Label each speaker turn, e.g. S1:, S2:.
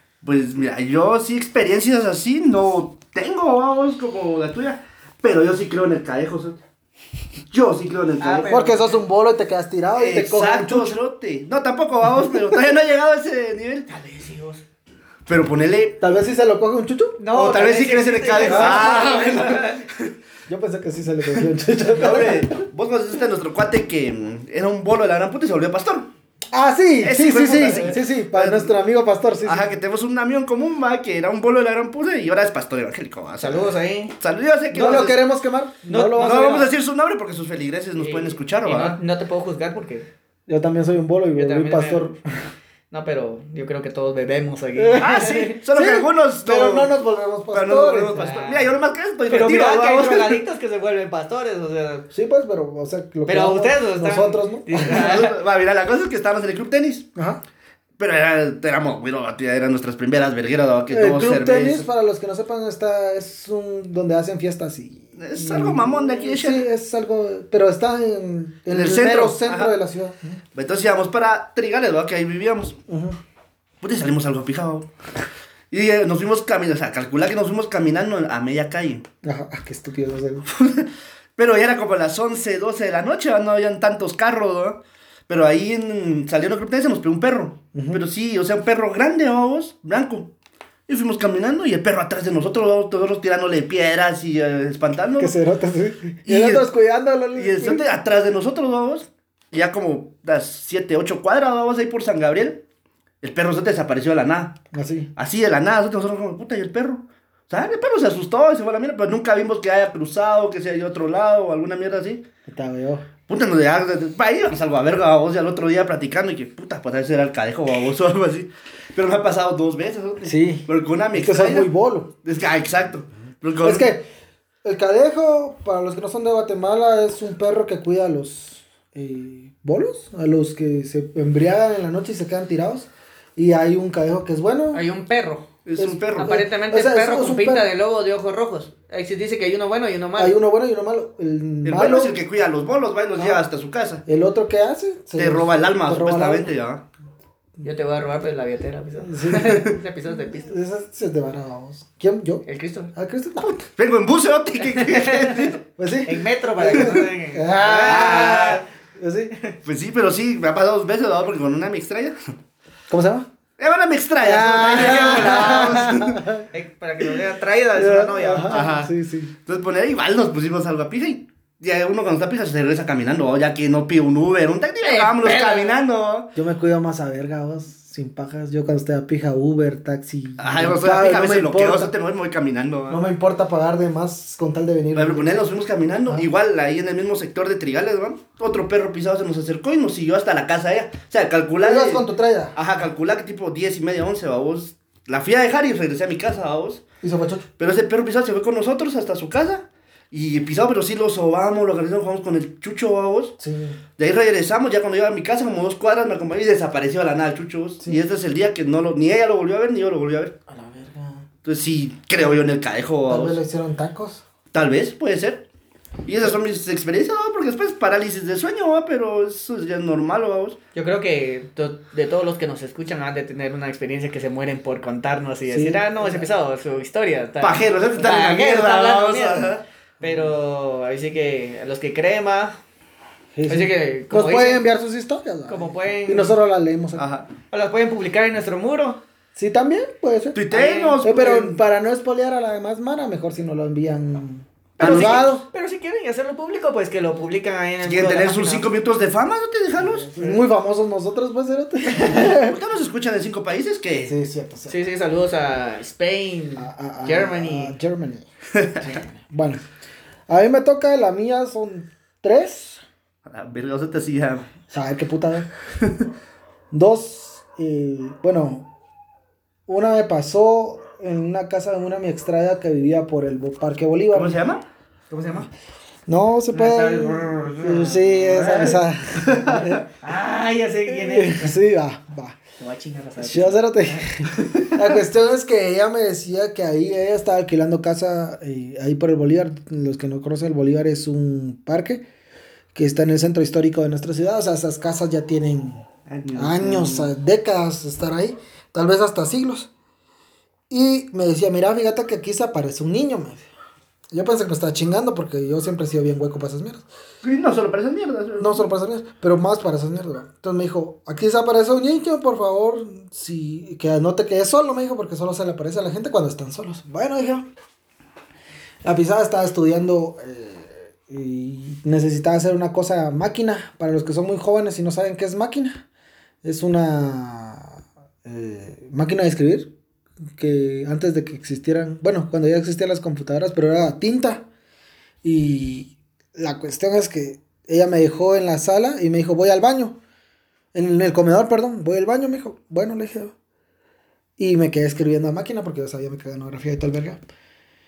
S1: Pues mira, yo sí experiencias así no tengo, vamos, como la tuya. Pero yo sí creo en el cadejo, cerote. Yo sí creo en el
S2: Ah,
S1: cadejo.
S2: pero-
S3: Porque sos un bolo y te quedas tirado y Ah, te cogen un
S1: Exacto,
S3: chucho.
S1: cerote. No, tampoco, vamos, pero todavía no he llegado a ese nivel.
S2: Tal vez, sí, vos.
S1: Pero ponele...
S3: Tal vez sí se lo coge un chucho.
S2: No,
S1: o tal vez sí crees en el cadejo. Ah, bueno.
S3: Yo pensé que sí se le cogió un chucho.
S1: No, hombre, vos conociste a nuestro cuate que mm, era un bolo de la gran puta y se volvió pastor.
S3: Ah, sí,
S1: Ese
S3: sí,
S1: hijo de
S3: sí, sí,
S1: puta, sí.
S3: sí, sí, para
S1: Ah,
S3: nuestro amigo pastor, sí,
S1: Ajá,
S3: sí.
S1: que tenemos un amigo en común, va, que era un bolo de la gran puta y ahora es pastor evangélico. va.
S2: Saludos ahí.
S1: Saludos, yo sé que
S3: No
S1: vamos
S3: lo
S1: a-
S3: queremos quemar, no,
S2: No,
S3: lo
S1: No
S3: vamos a
S1: vamos a
S3: quemar.
S1: decir su nombre porque sus feligreses nos
S2: Y-
S1: pueden escuchar,
S2: Eh, y
S1: va.
S2: no, no te puedo juzgar porque.
S3: Yo también soy un bolo y
S2: Yo
S3: mi
S2: también
S3: pastor.
S2: No, pero yo creo que todos bebemos aquí.
S1: Ah, sí, solo que
S3: Sí,
S1: algunos no.
S3: Pero no nos volvemos
S1: pero no
S3: pastores.
S1: nos volvemos pastores.
S2: Ah.
S1: Mira, yo nomás que estoy
S2: pero
S1: divertido,
S2: mira que hay
S1: vamos.
S2: drogadictos que se vuelven pastores, o sea.
S3: Sí, pues, pero, o sea, lo que
S2: Pero
S3: vamos,
S2: ustedes no están-
S3: Nosotros, ¿no?
S1: Va, mira, la cosa es que estábamos en el club tenis.
S3: Ajá.
S1: Pero era, éramos, bueno, eran nuestras primeras vergueras, va, que
S3: El
S1: tomamos
S3: club
S1: cerveza.
S3: tenis, para los que no sepan, está, es un donde hacen fiestas y...
S1: Es algo mamón de aquí de
S3: Sí,
S1: Shell.
S3: es algo, pero está en, en
S1: En el
S3: el,
S1: centro,
S3: centro,
S1: ajá.
S3: centro de la ciudad.
S1: Entonces íbamos para Trigales, va, que ahí vivíamos.
S3: Ajá.
S1: Puta, y salimos algo pijado. Y eh, nos fuimos caminando, o sea, calculá que nos fuimos caminando a media calle.
S3: Ajá, ah, qué estúpido es él.
S1: Pero ya era como las 11, 12 de la noche, ¿va? no habían tantos carros, ¿va? Pero ahí en, salió una cripta y se nos pegó un perro. Pero sí, o sea, un perro grande, vamos, blanco. Y fuimos caminando y el perro atrás de nosotros, ¿va? todos tirándole piedras y eh, espantando.
S3: Que se nota, sí.
S1: Y
S3: Y nosotros cuidándolo.
S1: Y el cerote atrás de nosotros, vamos, ya como las 7, 8 cuadras, vamos, ahí por San Gabriel. El perro se desapareció de la nada.
S3: Así.
S1: Así de la nada, nosotros, nosotros como, puta, y el perro. O sea, "Ah, el perro se asustó y se fue a la mierda, pero nunca vimos que haya cruzado, que sea de otro lado o alguna mierda así.
S3: Está veo.
S1: Puta, nos dejaron, pa, ahí íbamos algo a verga, babos, y al otro día platicando, y que puta, pues a veces era el cadejo, babos, o algo así. Pero me ha pasado dos veces, ¿no?
S3: Sí.
S1: Pero con una me
S3: Es que sos
S1: extraña.
S3: muy bolo.
S1: Es que, ah, exacto. Pero con-
S3: Es que el cadejo, para los que no son de Guatemala, es un perro que cuida a los eh, bolos, a los que se embriagan en la noche y se quedan tirados. Y hay un cadejo que es bueno.
S2: Hay un perro.
S1: Es un perro.
S2: Aparentemente
S3: O sea,
S2: el
S3: es-
S2: perro
S3: es
S2: con
S3: un
S2: pinta
S3: perro.
S2: de lobo de ojos rojos. Ahí se dice que hay uno bueno y uno malo.
S3: Hay uno bueno y uno malo. El,
S1: El
S3: malo,
S1: bueno es el que cuida a los bolos, va y los
S3: Ah.
S1: lleva hasta su casa.
S3: el otro que hace. se-
S1: Te roba el alma,
S3: te roba el alma.
S1: supuestamente, ya.
S2: Yo te voy a robar pues, la billetera, pisas.
S3: Sí.
S2: Te pisas de pista.
S3: Esas se te van a vamos. ¿Quién? ¿Yo?
S2: El Cristo.
S3: ¿Ah, Cristo?
S1: Vengo en bus, ¿no? ¿Qué- qué- qué?
S3: Pues sí.
S2: En metro para que no se
S3: Ah, pues sí.
S1: Pues sí, pero sí, me ha pasado dos veces, ¿no? Porque con una me extraña.
S3: ¿Cómo se llama?
S1: Eh, bueno, me extraña.
S3: Ah.
S1: ¿no?
S2: Eh, Para que no sea traída de su novia.
S3: Ajá,
S1: Ajá.
S3: Sí, sí.
S1: Entonces poner igual nos pusimos algo a pija y ya uno cuando está pija se regresa caminando, ¿no? ya que no pide un Uber, un taxi,
S2: Eh,
S1: vámonos
S2: pero-
S1: caminando. ¿no?
S3: Yo me cuido más a verga, vos, sin pajas. Yo cuando estoy a pija, Uber, taxi.
S1: Ajá, yo soy
S3: Claro,
S1: a pija, a veces
S3: me
S1: lo que
S3: importa.
S1: vas a tener, me voy caminando.
S3: No
S1: ¿no?
S3: me importa pagar de más con tal de venir.
S1: Pero poner, nos fuimos caminando,
S3: Ah.
S1: igual ahí en el mismo sector de Trigales, ¿no? Otro perro pisado se nos acercó y nos siguió hasta la casa de ella. O sea, calcular.
S3: Ibas con tu traida.
S1: Ajá, calcular que tipo 10 y media, 11, vamos. La fui a dejar y regresé a mi casa, vamos.
S3: Y sopachocho.
S1: Pero ese perro pisado se fue con nosotros hasta su casa. Y pisado, pero sí lo sobamos, lo agarramos, jugamos con el chucho, vamos.
S3: Sí.
S1: De ahí regresamos, ya cuando iba a mi casa, como dos cuadras, me acompañó y desapareció de la nada el chucho. vos.
S3: Sí.
S1: Y este es el día que no lo, ni ella lo volvió a ver, ni yo lo volví a ver.
S3: A la
S1: Entonces sí, creo yo en el cadejo.
S3: Tal vez
S1: babos.
S3: le hicieron tacos.
S1: Tal vez, puede ser. Y esas son mis experiencias, ¿no? porque después parálisis de sueño, ¿va? pero eso ya es normal, vamos.
S2: Yo creo que to- de todos los que nos escuchan han de tener una experiencia que se mueren por contarnos y
S3: Sí.
S2: decir, ah, no, ese pesado, su historia. tal".
S1: Pajero, ¿sabes? Está en la
S2: Pajero,
S1: mierda,
S2: está hablando
S1: vamos,
S2: mierda.
S1: ajá.
S2: Pero ahí sí que a los que crema,
S3: Sí,
S2: Así
S3: sí.
S2: que, como
S3: Nos pueden
S2: dicen-
S3: enviar sus historias. ¿va?
S2: Como pueden-
S3: Y nosotros las leemos. aquí.
S1: Ajá.
S2: o las pueden publicar en nuestro muro.
S3: Sí, también puede ser.
S1: Tuitenos, pues.
S3: Eh, pero
S1: en-
S3: para no espolear a la demás Mara, mejor si no lo envían
S2: Pero si,
S3: privado.
S2: pero si quieren hacerlo público, pues que lo publican ahí en el
S1: si quieren
S2: muro de la
S1: tener sus
S2: página.
S1: cinco minutos de fama, no te dejalos.
S3: Muy famosos nosotros, pues, cerote.
S1: Ustedes nos escuchan en cinco países que.
S3: Sí, cierto. cierto.
S2: Sí, sí, saludos a Spain,
S3: A- a- a- a
S2: Germany.
S3: Germany. bueno, a mí me toca, la mía son tres.
S1: A la verga, o sea, te hacía.
S3: Saber qué puta. ¿eh? Dos, eh, bueno, una me pasó en una casa de una mi extraña que vivía por el Bo- Parque Bolívar.
S1: ¿Cómo se llama? Ah,
S2: ¿Cómo se llama?
S3: No se
S2: sabe.
S3: puede. Sí, esa, esa.
S2: Ah, ya sé quién es.
S3: Sí, va, va.
S2: Te voy a chingar la
S3: Pues Sí, acérate. La cuestión es que ella me decía que ahí ella estaba alquilando casa eh, ahí por el Bolívar. Los que no conocen el Bolívar es un parque que está en el centro histórico de nuestra ciudad. O sea, esas casas ya tienen años, eh, décadas de estar ahí, tal vez hasta siglos. Y me decía, mira, fíjate que aquí se aparece un niño. me decía. Yo pensé que me estaba chingando porque yo siempre he sido bien hueco para esas mierdas.
S1: Sí, No solo para esas mierdas.
S3: No solo para esas mierdas, pero más para esas mierdas. ¿verdad? Entonces me dijo, aquí se aparece un niño, por favor, si, que no te quedes solo, me dijo, porque solo se le aparece a la gente cuando están solos. Bueno, dije, la pisada estaba estudiando eh, y necesitaba hacer una cosa máquina, para los que son muy jóvenes y no saben qué es máquina. Es una eh, máquina de escribir que antes de que existieran, bueno, cuando ya existían las computadoras, pero era tinta. Y la cuestión es que ella me dejó en la sala y me dijo, voy al baño. En el comedor, perdón, voy al baño, me dijo, bueno, le dije. Y me quedé escribiendo a máquina porque yo sabía mecanografía y tal verga.